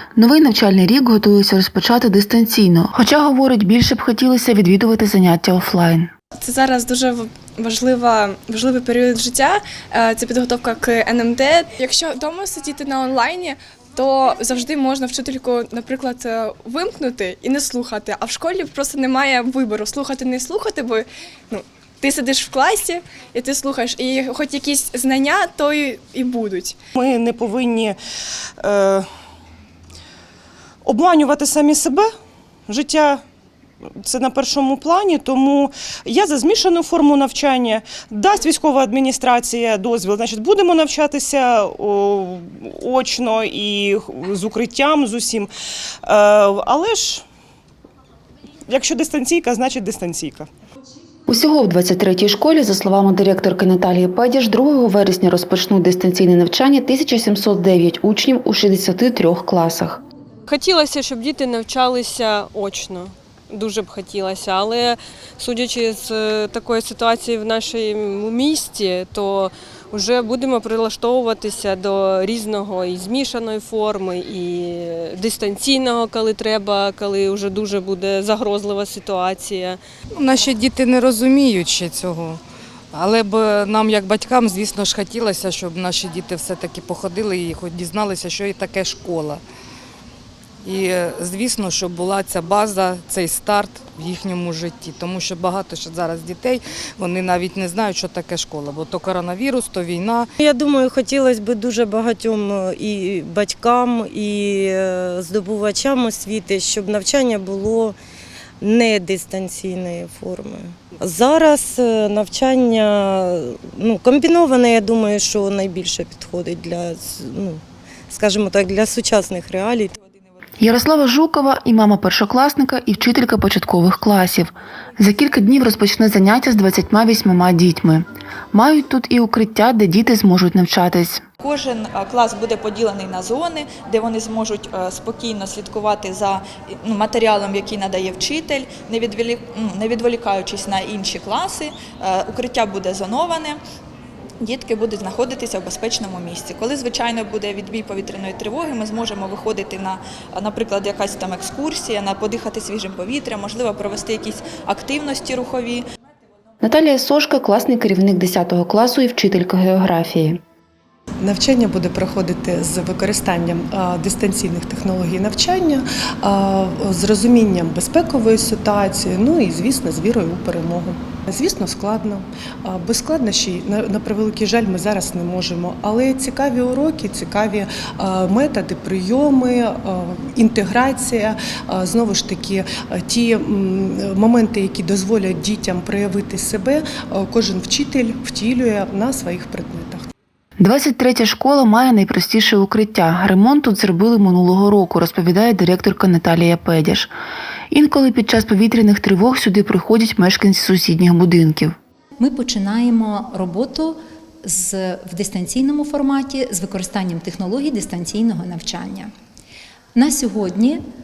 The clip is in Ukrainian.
Новий навчальний рік готується розпочати дистанційно, хоча, говорить, більше б хотілося відвідувати заняття офлайн. Це зараз дуже важлива, важливий період життя. Е, Це підготовка к НМД. Якщо вдома сидіти на онлайні, то завжди можна вчительку, наприклад, е, вимкнути і не слухати. А в школі просто немає вибору слухати, не слухати, бо ну. Ти сидиш в класі і ти слухаєш, і хоч якісь знання, то і, і будуть. Ми не повинні е, обманювати самі себе. Життя це на першому плані, тому я за змішану форму навчання. Дасть військова адміністрація дозвіл, значить, будемо навчатися очно і з укриттям, з усім. Е, але ж, якщо дистанційка, значить дистанційка. Усього в 23-й школі, за словами директорки Наталії Педіш, 2 вересня розпочнуть дистанційне навчання 1709 учнів у 63 класах. Хотілося, щоб діти навчалися очно. Дуже б хотілося, але судячи з е, такої ситуації в нашому місті, то вже будемо прилаштовуватися до різного і змішаної форми, і дистанційного, коли треба, коли вже дуже буде загрозлива ситуація. Наші діти не розуміють ще цього. Але б нам, як батькам, звісно ж, хотілося, щоб наші діти все-таки походили і хоч дізналися, що і таке школа. І, е, звісно, щоб була ця база, цей старт в їхньому житті. Тому що багато ще зараз дітей вони навіть не знають, що таке школа, бо то коронавірус, то війна. Я думаю, хотілося б дуже багатьом е, і батькам, і е, здобувачам освіти, щоб навчання було не дистанційної форми. Зараз навчання ну, комбіноване, я думаю, що найбільше підходить для, ну, скажімо так, для сучасних реалій. Ярослава Жукова і мама першокласника, і вчителька початкових класів. За кілька днів розпочне заняття з 28 дітьми. Мають тут і укриття, де діти зможуть навчатись. Кожен е, клас буде поділений на зони, де вони зможуть е, спокійно слідкувати за ну, матеріалом, який надає вчитель, не відволі- не відволікаючись на інші класи. Е, Укриття буде зоноване. Дітки будуть знаходитися в безпечному місці. Коли, звичайно, буде відбій повітряної тривоги, ми зможемо виходити на, наприклад, якась там екскурсія, на подихати свіжим повітрям, можливо, провести якісь активності рухові. Наталія Сошка, класний керівник 10 класу і вчителька географії. Навчання буде проходити з використанням дистанційних технологій навчання, з розумінням безпекової ситуації, ну і звісно, з вірою у перемогу. Звісно, складно. Без складнощів, на превеликий жаль, ми зараз не можемо. Але цікаві уроки, цікаві методи, прийоми, інтеграція. Знову ж таки, ті моменти, які дозволять дітям проявити себе, кожен вчитель втілює на своїх предметах. 23 школа має найпростіше укриття. Ремонт тут зробили минулого року, розповідає директорка Наталія Педяш. Інколи під час повітряних тривог сюди приходять мешканці сусідніх будинків. Ми починаємо роботу з, в дистанційному форматі з використанням технологій дистанційного навчання. На сьогодні